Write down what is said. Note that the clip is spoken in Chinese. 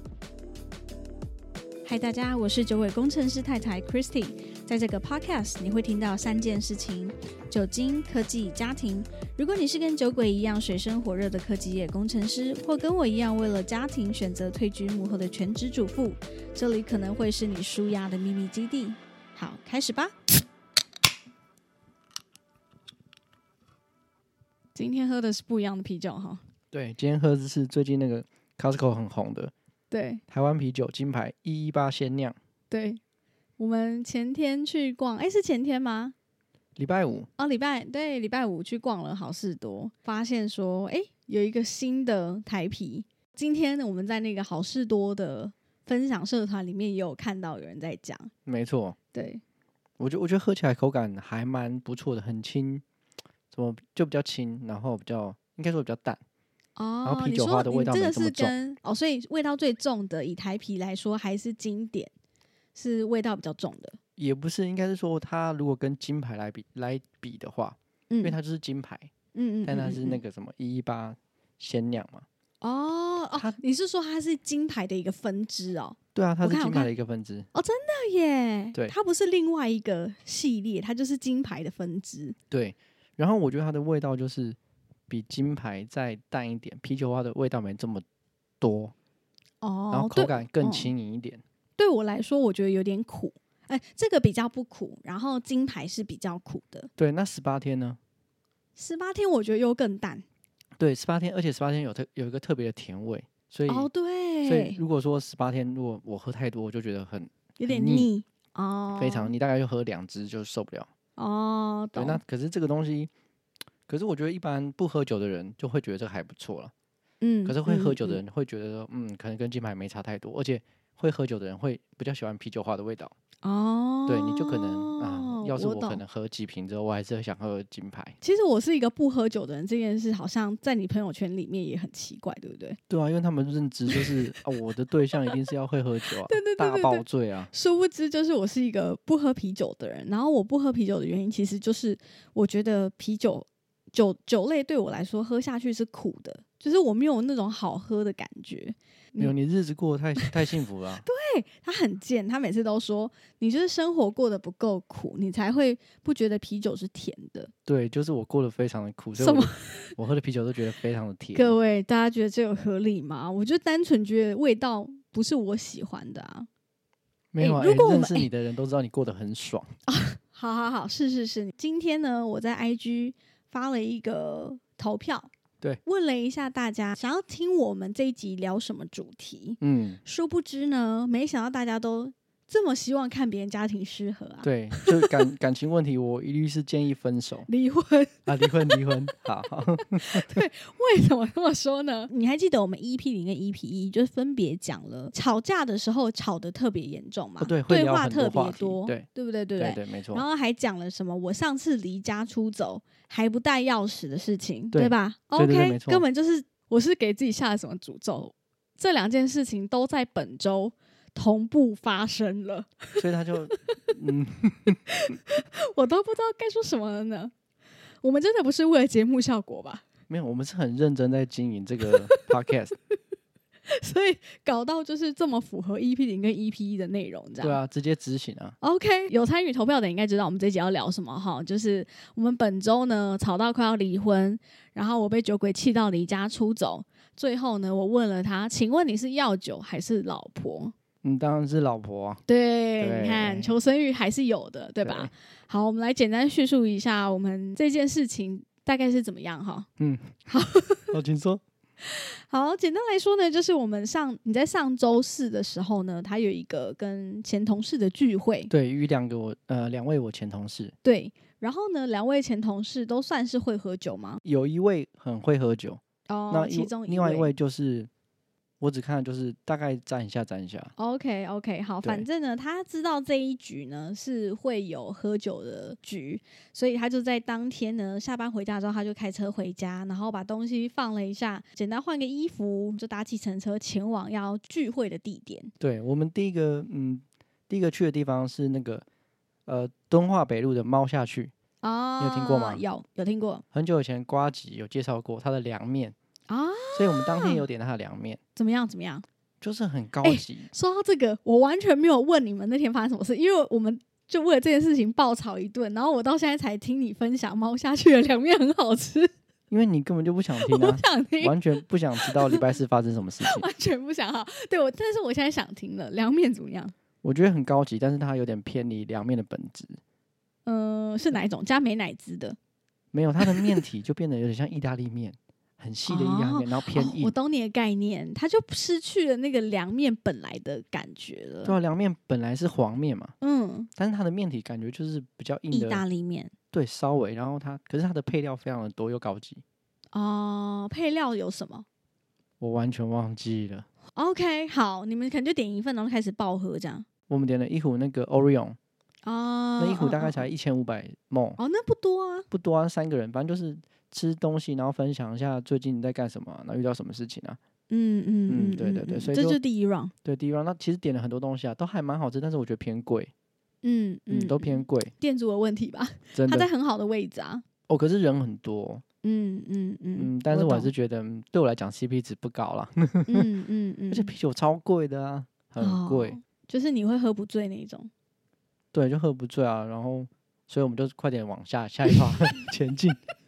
嗨，大家，我是九尾工程师太太 Christy。在这个 Podcast，你会听到三件事情：酒精、科技、家庭。如果你是跟酒鬼一样水深火热的科技业工程师，或跟我一样为了家庭选择退居幕后的全职主妇，这里可能会是你舒压的秘密基地。好，开始吧。今天喝的是不一样的啤酒哈，对，今天喝的是最近那个 Costco 很红的对，台湾啤酒金牌一一八鲜酿，对，我们前天去逛，哎，是前天吗？礼拜五哦，礼拜对，礼拜五去逛了好事多，发现说，哎，有一个新的台啤。今天我们在那个好事多的分享社团里面也有看到有人在讲，没错，对，我觉得我觉得喝起来口感还蛮不错的，很轻，怎么就比较轻，然后比较应该说比较淡，后哦，啤你酒说花的味道你这没个这么是重跟哦，所以味道最重的，以台啤来说还是经典，是味道比较重的，也不是，应该是说它如果跟金牌来比来比的话，嗯因为它就是金牌，嗯嗯，但它嗯是嗯那嗯个什么一一八鲜酿嘛，哦哦它，你是说它是金牌的一个分支哦？对啊，它我是看金我牌看的一个分支，耶，对它不是另外一个系列，它就是金牌的分支。对，然后我觉得它的味道就是比金牌再淡一点，啤酒花的味道没这么多，哦，然后对口感更嗯轻盈一点。对我来说，我觉得有点苦。哎、这个比较不苦，然后金牌是比较苦的。对，那十八天呢？十八天我觉得又更淡。对，十八天，而且十八天有特有一个特别的甜味，所以、哦，所以对，如果说十八天如果我喝太多，我就觉得很有点很腻腻。哦，非常，你大概就喝两支就受不了。哦，对，懂那可是这个东西，可是我觉得一般不喝酒的人就会觉得这个还不错了。嗯可是会喝酒的嗯嗯人会觉得说，嗯，可能跟金牌没差太多，而且会喝酒的人会比较喜欢啤酒花的味道。哦，对，你就可能啊，要是我我可懂能喝几瓶之后，我还是想喝金牌。其实我是一个不喝酒的人，这件事好像在你朋友圈里面也很奇怪，对不对？对啊，因为他们认知就是啊，我的对象一定是要会喝酒啊，对对对大对爆对醉啊，殊不知，就是我是一个不喝啤酒的人。然后我不喝啤酒的原因，其实就是我觉得啤酒酒酒类对我来说喝下去是苦的，就是我没有那种好喝的感觉。没有你日子过得太太幸福了啊、他很贱，他每次都说你就是生活过得不够苦，你才会不觉得啤酒是甜的。对，就是我过得非常的苦，所以什我么的我喝的啤酒都觉得非常的甜。各位，大家觉得这有合理吗？我就单纯觉得味道不是我喜欢的啊。没有啊，诶如诶果我认们识你的人都知道你过得很 爽。好好好，是是是。今天呢，我在 IG 发了一个投票，对，问了一下大家想要听我们这一集聊什么主题。嗯，殊不知呢，没想到大家都这么希望看别人家庭失和啊，，对，就是感感情问题，我一律是建议分手离婚。啊，离婚离婚，好，为什么这么说呢？你还记得我们 EP 零跟 EP 一就分别讲了吵架的时候吵得特别严重嘛？哦对会对聊话很多特别话题多，对对不对？对不 对对，没错然，后还讲了什么？我上次离家出走还不带钥匙的事情，对吧对对对 o 没 k 错根本就是我是给自己下了什么诅咒？这两件事情都在本周同步发生了， 所以他就嗯，我都不知道该说什么了呢。我们真的不是为了节目效果吧？ 没有，我们是很认真在经营这 个 podcast，所以搞到就是这么符合 EP 零跟 EP 一的内容，这样。对啊，直接执行啊， OK，有参与投票的应该知道我们这一集要聊什么哈，就是我们本周呢吵到快要离婚，然后我被酒鬼气到离家出走，最后呢我问了他，请问你是要酒还是老婆？嗯，当然是老婆啊，对，对你看求生欲还是有的，对吧？对好，我们来简单叙述一下我们这件事情大概是怎么样哈。哦，请说，好，简单来说呢，就是我们上你在上周四的时候呢，他有一个跟前同事的聚会，对，与两个我呃两位我前同事，对，然后呢，两位前同事都算是会喝酒吗？有一位很会喝酒，哦那，一其中另外一位就是我只看了就是大概沾一下沾一下， OK OK，好，对反正呢，他知道这一局呢是会有喝酒的局，所以他就在当天呢下班回家之后，他就开车回家，然后把东西放了一下，简单换个衣服，就搭计程车前往要聚会的地点。对我们第一个嗯第一个去的地方是那个呃敦化北路的猫下去，哦，你有听过吗有有听过很久以前瓜吉有介绍过它的凉面，啊？所以我们当天有点它的凉面，怎么样？怎么样？就是很高哎级。说到这个，我完全没有问你们那天发生什么事，因为我们就为了这件事情爆吵一顿，然后我到现在才听你分享猫下去的凉面很好吃， 因为你根本就不想我听不啊，想听，完全不想知道礼拜四发生什么事情。 完全不想哈。对我，但是我现在想听了，凉面怎么样？我觉得很高级，但是它有点偏离凉面的本质。嗯、是哪一种？加美乃滋的。没有，它 的面体就变得有点像意大利面，很细的意大利面，然后偏哦硬我。懂你的概念，它就失去了那个凉面本来的感觉了。对啊，凉面本来是黄面嘛，嗯，但是它的面体感觉就是比较硬意的，大利面对，稍微。然后它，可是它的配料非常的多又高级，哦，配料有什么我完全忘记了。 ？OK，好，你们可能就点一份，然后开始爆喝这样。我们点了一壶那个 Orion，哦，那一壶大哦概哦才一千五百 m 哦，那不多啊。不多啊，三个人，反正就是吃东西，然后分享一下最近你在干什么啊、然后遇到什么事情啊。嗯嗯嗯对对对所以这就就是第一 round。对，第一 round，那其实点了很多东西啊，都还蛮好吃，但是我觉得偏贵，嗯嗯，都偏贵，店主的问题吧，真他在的。很好的位置啊。哦，可是人很多，嗯嗯嗯嗯，但是我还懂是觉得嗯对我来讲 CP 值不高啦， 嗯嗯嗯，而且啤酒超贵的啊，很贵，哦就是你会喝不醉那一种。对，就喝不醉啊，然后所以我们就快点往下下一趴前进，